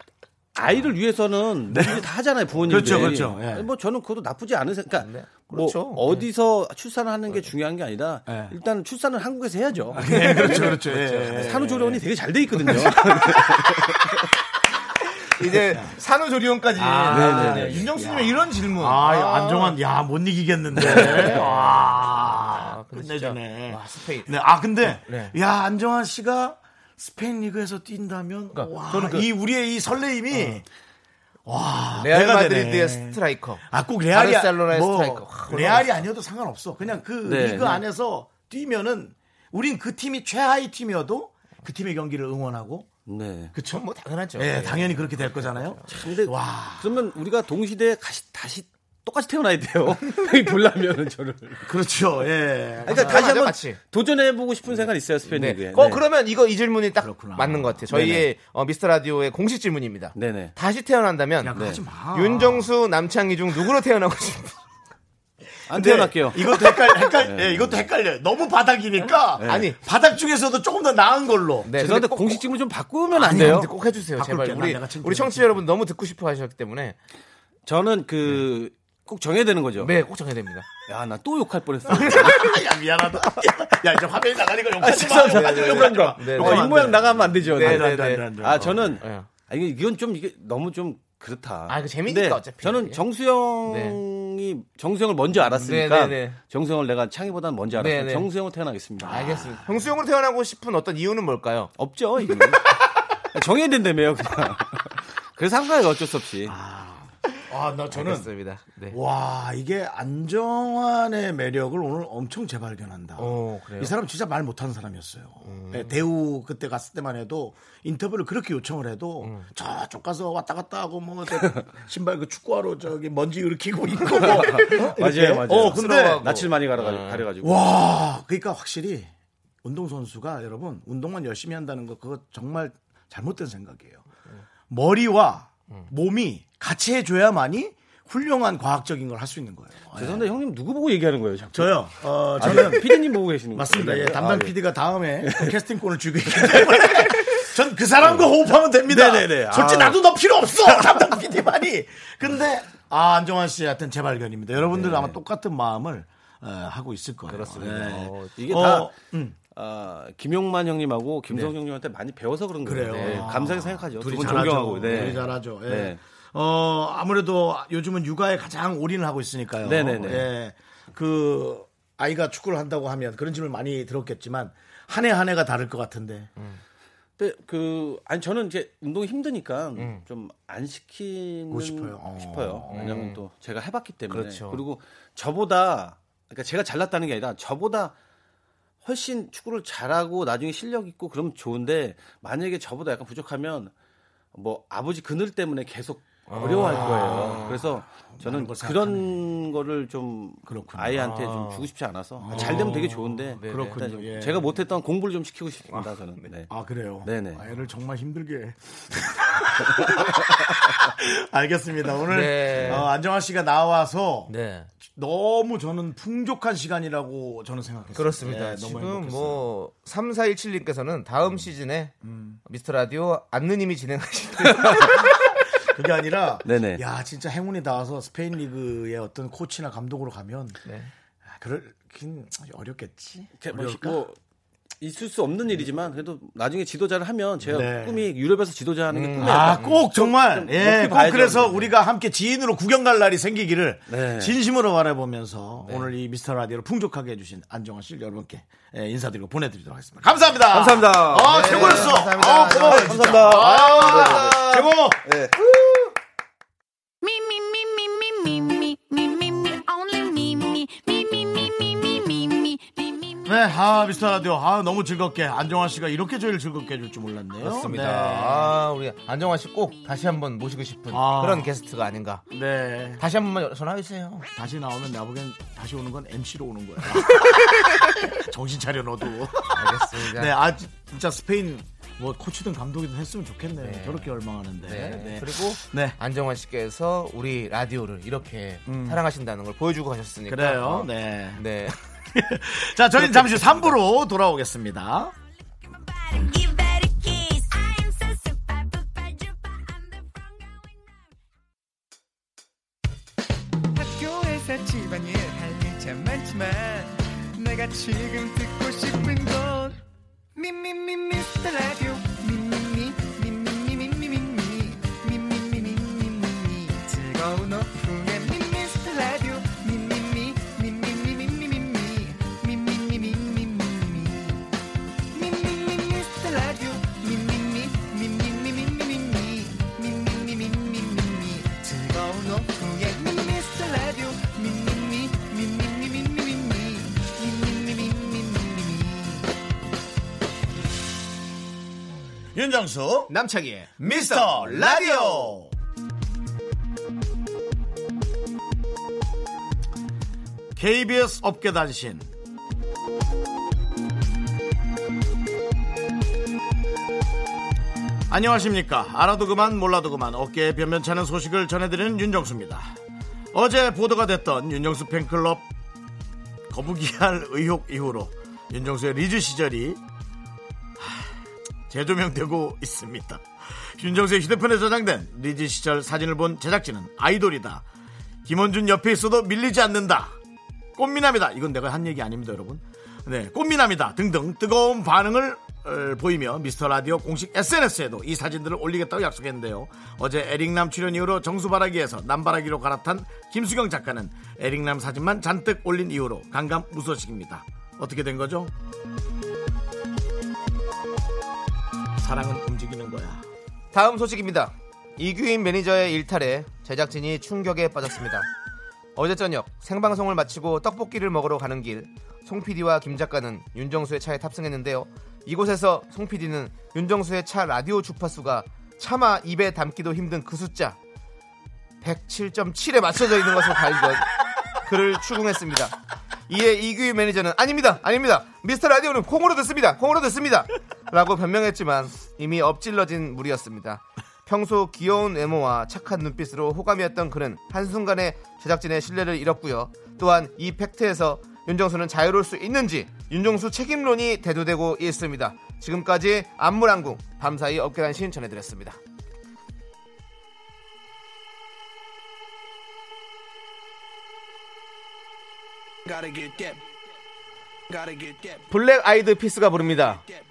아이를 위해서는 이게 다 하잖아요 부모님들이. 그렇죠, 그렇죠. 예. 뭐 저는 그것도 나쁘지 않은 생각. 그러니까 그렇죠. 뭐 어디서 출산을 하는 게 중요한 게 아니라 예. 일단 출산을 한국에서 해야죠. 네, 예, 그렇죠, 그렇죠. 예, 예. 산후조리원이 되게 잘 돼 있거든요. 이제 산후조리원까지. 아, 네, 네, 네. 윤정수님의 이런 질문. 아, 야, 안정환, 야, 못 이기겠는데. 와, 끝내주네. 네. 아, 와, 스페인. 네, 아, 근데, 네. 야, 안정환 씨가 스페인 리그에서 뛴다면, 그러니까 와, 이 우리의 이 설레임이, 와, 그 어. 레알 배가 되네. 마드리드의 스트라이커. 아, 꼭 레알이, 아- 바르셀로나의 뭐, 스트라이커. 확 레알이 아니어도 상관없어. 그냥 그 네. 리그 안에서 뛰면은, 우린 그 팀이 최하위 팀이어도 그 팀의 경기를 응원하고, 네. 그쵸? 뭐 당연하죠. 예, 당연히 그렇게 될 거잖아요. 근데 와. 그러면 우리가 동시대에 다시, 다시 똑같이 태어나야 돼요. 이 보려면은 저를. 그렇죠, 예. 그러니까 다시 맞아, 한번 같이. 도전해보고 싶은 생각 있어요 스페인 네. 리그에. 어, 네. 그러면 이거 이 질문이 딱 그렇구나. 맞는 것 같아요. 저희의 어, 미스터 라디오의 공식 질문입니다. 네네. 다시 태어난다면 야, 그거 하지 마. 윤정수 남창희 중 누구로 태어나고 싶어? 안 태어날게요. 이것도 헷갈, 헷갈, 예, 이것도 헷갈려요. 너무 바닥이니까. 네. 아니. 아니. 바닥 중에서도 조금 더 나은 걸로. 네, 죄송한데 근데 꼭- 공식 질문 좀 바꾸면 안 아니, 돼요? 근데 꼭 해주세요. 제발 바꿀게, 난 우리 내가 챙겨. 우리 청취자 여러분 너무 듣고 싶어 하셨기 때문에 저는 그 꼭 정해야 되는 거죠. 네, 아, 꼭 정해야 됩니다. 야, 나 또 욕할 뻔했어. 야, 미안하다. 야, 이제 화면이 아, 나가니까 욕하지 마. 죄송합니다. 욕하지 마. 욕하지 마. 네, 네. 어, 이 모양 나가면 안 되죠. 네, 네. 안 돼, 안 돼, 안 돼, 안 돼. 아, 저는 네. 아, 이게- 이건 좀 이게 너무 좀 그렇다. 아, 그 재밌겠다, 근데 어차피. 저는 정수영이 정수영을 먼저 알았으니까 네, 네, 네. 정수영을 내가 창희보다는 먼저 알았어요. 네, 네. 정수영을 아. 태어나겠습니다. 알겠습니다. 형수형으로 태어나고 싶은 어떤 이유는 뭘까요? 없죠. 이거는. 정해야 된다며요, 그냥. 그래서 한 거예요, 어쩔 수 없이. 아, 나 저는. 알겠습니다. 네. 와, 이게 안정환의 매력을 오늘 엄청 재발견한다. 오, 어, 그래요? 음. 이 사람 진짜 말 못하는 사람이었어요. 네, 대우 그때 갔을 때만 해도 인터뷰를 그렇게 요청을 해도 음. 저쪽 가서 왔다 갔다 하고 뭐 이제 신발 그 축구하러 저기 먼지 일으키고 있고 뭐. 어? 이렇게. 맞아요, 맞아요. 어, 근데 쓰러워하고. 낯을 많이 가려, 아. 가려가지고. 와, 그러니까 확실히 운동선수가 여러분 운동만 열심히 한다는 거 그거 정말 잘못된 생각이에요. 음. 머리와 몸이 같이 해줘야만이 훌륭한 과학적인 걸 할 수 있는 아, 거예요. 죄송한데 형님 누구 보고 얘기하는 거예요, 자꾸? 저요, 아, 어, 저는 저는 피디님 보고 계시는 거예요. 맞습니다. 예, 아, 담당 예. PD가 다음에 캐스팅권을 주고 있기 때문에 전 그 사람과 호흡하면 됩니다. 네네네. 솔직히 아. 나도 너 필요 없어. 담당 PD만이. 근데 아, 안정환 씨의 하여튼 재발견입니다. 네. 여러분들 아마 똑같은 마음을 어, 하고 있을 거예요. 그렇습니다. 어, 이게 어, 다 아, 김용만 형님하고 김성 형님한테 많이 배워서 그런 네. 거예요. 그래요. 네, 아. 감사하게 생각하죠. 둘이 두분 잘하죠. 존경하고. 네. 둘이 잘하죠. 예. 네. 어, 아무래도 요즘은 육아에 가장 올인을 하고 있으니까요. 네네네. 예. 그 아이가 축구를 한다고 하면 그런 질문 많이 들었겠지만 한 해 한 해가 다를 것 같은데. 근데 그 아니 저는 이제 운동이 힘드니까 좀 안 시키고 음. 싶어요. 어. 왜냐면 또 제가 해봤기 때문에. 그렇죠. 그리고 저보다 그러니까 제가 잘났다는 게 아니라 저보다 훨씬 축구를 잘하고 나중에 실력 있고 그러면 좋은데 만약에 저보다 약간 부족하면 뭐 아버지 그늘 때문에 계속 어려워할 거예요. 그래서 저는 아. 걸 그런 거를 좀 그렇군요. 아이한테 좀 주고 싶지 않아서 잘 되면 되게 좋은데 그렇군요. 일단 예. 제가 못했던 공부를 좀 시키고 싶습니다. 저는. 네. 아 그래요. 네네. 아이를 정말 힘들게. 해. 알겠습니다. 오늘 네. 어, 안정환 씨가 나와서 네. 너무 저는 풍족한 시간이라고 저는 생각했어요. 그렇습니다. 예, 너무 지금 행복했어요. 뭐 3417님께서는 다음 시즌에 미스터 라디오 안느님이 진행하실 그게 아니라 네네. 야 진짜 행운이 닿아서 스페인 리그의 어떤 코치나 감독으로 가면 네. 아, 그럴긴 어렵겠지. 이렇게 뭐, 어려울까? 뭐 있을 수 없는 일이지만 그래도 나중에 지도자를 하면 제가 네. 꿈이 유럽에서 지도자하는 게 꿈이에요. 음. 아, 꼭 정말 예, 높이 꼭 봐야죠. 그래서 우리가 함께 지인으로 구경 갈 날이 생기기를 네. 진심으로 바라보면서 네. 오늘 이 미스터 라디오를 풍족하게 해주신 안정환 씨 여러분께 예, 인사드리고 보내드리도록 하겠습니다. 감사합니다. 감사합니다. 네, 아, 네, 최고였어. 감사합니다. 아, 고마워요. 진짜. 감사합니다. 아, 최고. Me, me, me, me, me, me, me, me, me, me, only me, me, me, me, me, me, me, me, me, me, me, me. 네, 아, 미스터 라디오. 아, 너무 즐겁게. 안정환 씨가 이렇게 저희를 즐겁게 해줄 줄 몰랐네요. 그렇습니다. 네. 아, 우리 안정환 씨 꼭 다시 한번 모시고 싶은 아. 그런 게스트가 아닌가. 네. 다시 한 번만 전화해주세요. 다시 나오면 나보기엔 다시 오는 건 MC로 오는 거야. 정신 차려 너도. 알겠습니다. 네, 아 지- 진짜 스페인 뭐 코치든 감독이든 했으면 좋겠네. 요 저렇게 열망하는데. 네. 네. 그리고 아, 네. 안정환 씨께서 우리 라디오를 이렇게 사랑하신다는 걸 보여주고 음. 가셨으니까. 그래요. 어, 네. 네. 자, 저희는 잠시 후 3부로 돌아오겠습니다. Give that a kiss. I am so super, super duper. I'm the front girl. 집안일 할 일 참 많지만 내가 지금 듣고 싶은 건 미미미 미스터 라디오 미미미 미미미 미미미 미미미 미미미 즐거운 오후에 미스터 라디오 미미미 미미미 미미미 미미미 미미미 윤정수 남창희의 미스터 라디오 KBS 업계 단신 안녕하십니까 알아도 그만 몰라도 그만 어깨에 변변찮은 소식을 전해드리는 윤정수입니다 어제 보도가 됐던 윤정수 팬클럽 거북이알 의혹 이후로 윤정수의 리즈 시절이 재조명되고 있습니다. 윤정수의 휴대폰에 저장된 리즈 시절 사진을 본 제작진은 아이돌이다. 김원준 옆에 있어도 밀리지 않는다. 꽃미남이다. 이건 내가 한 얘기 아닙니다, 여러분. 네, 꽃미남이다. 등등 뜨거운 반응을 어, 보이며 미스터 라디오 공식 SNS에도 이 사진들을 올리겠다고 약속했는데요. 어제 에릭남 출연 이후로 정수바라기에서 남바라기로 갈아탄 김수경 작가는 에릭남 사진만 잔뜩 올린 이후로 강감 무소식입니다. 어떻게 된 거죠? 사랑은 움직이는 거야. 다음 소식입니다. 이규인 매니저의 일탈에 제작진이 충격에 빠졌습니다. 어제 저녁 생방송을 마치고 떡볶이를 먹으러 가는 길, 송 PD와 김 작가는 윤정수의 차에 탑승했는데요. 이곳에서 송 PD는 윤정수의 차 라디오 주파수가 차마 입에 담기도 힘든 그 숫자 107.7에 맞춰져 있는 것을 발견, 그를 추궁했습니다. 이에 이규희 매니저는 아닙니다, 아닙니다. 미스터 라디오는 콩으로 듣습니다, 콩으로 듣습니다. 라고 변명했지만 이미 엎질러진 물이었습니다. 평소 귀여운 외모와 착한 눈빛으로 호감이었던 그는 한순간에 제작진의 신뢰를 잃었고요. 또한 이 팩트에서 윤정수는 자유로울 수 있는지 윤정수 책임론이 대두되고 있습니다. 지금까지 안물안궁 밤사이 업계단신 전해드렸습니다. 블랙 아이드 피스가 부릅니다.